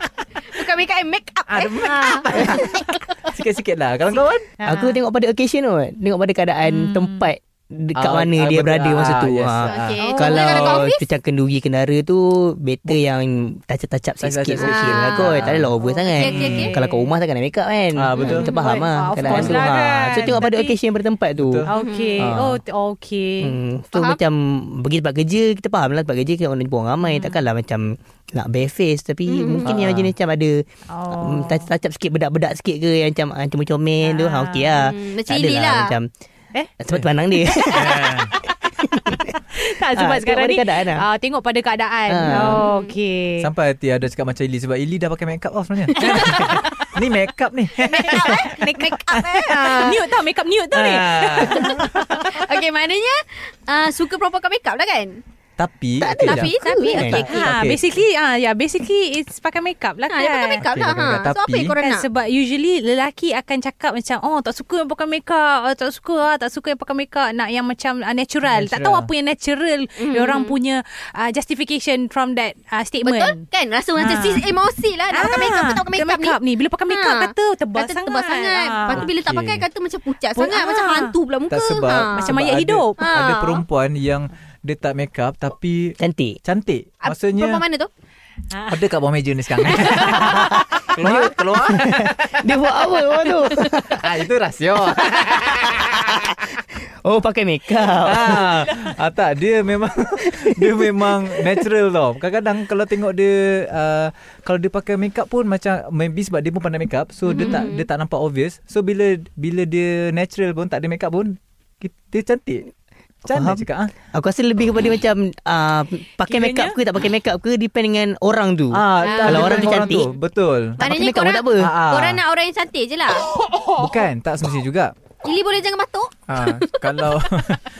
Bukan make up eh, make Ah, up eh. Ha. Sikit-sikit lah Kalau kawan dia. Aku tengok pada occasion tu Tengok pada keadaan tempat Dekat Ah, mana ah, dia betul. berada masa Ah, tu yes. Ah. Okay. Ah. Oh, kalau kat Kalau office? macam kenduri kendara tu Better Oh. yang Tacap-tacap Touch-up sikit-sikit sikit. Okey lah Ah. kot Tak adalah over sangat okey, okey. Kalau kat rumah takkan nak make up kan Ah, betul. Kita faham Betul. lah Ah, of keadaan course tu. lah Ah, kan. So tengok pada Tapi- occasion bertempat tu Betul. Okey. Ah. Oh, t- okey. Hmm, tu Faham? macam pergi tempat kerja kita faham lah tempat kerja kita orang jumpa orang ramai takkanlah macam nak bare face tapi mungkin yang jenis macam ada Oh. um, tacap sikit bedak-bedak sikit ke yang macam ah, comel-comel tu ha okey lah. Hmm, macam Tak Ili adalah lah. Macam Eh? eh sebab tu pandang dia. Tak, sebab Ah, tengok sekarang pada ni keadaan lah. ah, tengok pada keadaan. Ah. Oh, okey. Sampai hati ada cakap macam Ili Sebab Ili dah pakai make up lah sebenarnya Ni make up ni Make up eh. Make up eh. Ha. Nude tau, makeup nude tau ni. Ah. Okay maknanya uh, Suka perempuan kat make up lah kan Tapi Tak okey, ada. Tapi jap. Tapi kan? okay, okay. Ha, Okey. basically ah ya yeah, basically it's pakai makeup lah Ha, kan. dia pakai make up Okey, lah pakai ha. make up. So apa yang Tapi- korang Kan nak sebab usually lelaki akan cakap macam oh tak suka yang pakai makeup, oh, tak suka ah tak suka yang pakai makeup, nak yang macam ah, natural. Tak Natural. tahu apa yang natural Mm-hmm. mm. orang punya ah, justification from that ah, statement. Betul kan Rasa macam Ha. sis emosi lah Nak pakai make up Kau tak pakai make up ni ni. Bila pakai make up Ha. kata tebal kata sangat. tebal sangat. Ah. Lepas tu bila tak Okey. pakai kata macam pucat Pun- sangat, ah. macam hantu pula muka. Tak sebab Ha. Macam sebab mayat ada- hidup. Ada Ha. perempuan yang Dia tak make up Tapi Cantik. Cantik Ah, Maksudnya perempuan mana tu? Ada kat bawah meja ni sekarang Keluar Keluar dia buat apa orang tu? ah, Itu rahsia Oh pakai make up. ah, ah, Tak Dia memang Dia memang Natural tau Kadang-kadang Kalau tengok dia uh, Kalau dia pakai makeup pun Macam Maybe sebab dia pun pandai makeup So dia Mm-hmm. tak Dia tak nampak obvious So bila Bila dia natural pun Tak ada makeup pun ki- Dia cantik Macam mana Faham. cakap ah? Aku rasa lebih kepada macam ah, pakai make up ke tak pakai make up ke depend dengan orang tu. Ah, tak, Kalau dia orang tu tengok cantik. tu, Betul Tak pakai Maknanya make up pun korang, tak apa. Ah, ah. korang nak orang yang cantik je lah. Oh. Oh. Bukan Tak semestinya juga Ili boleh jangan batuk. Ah, kalau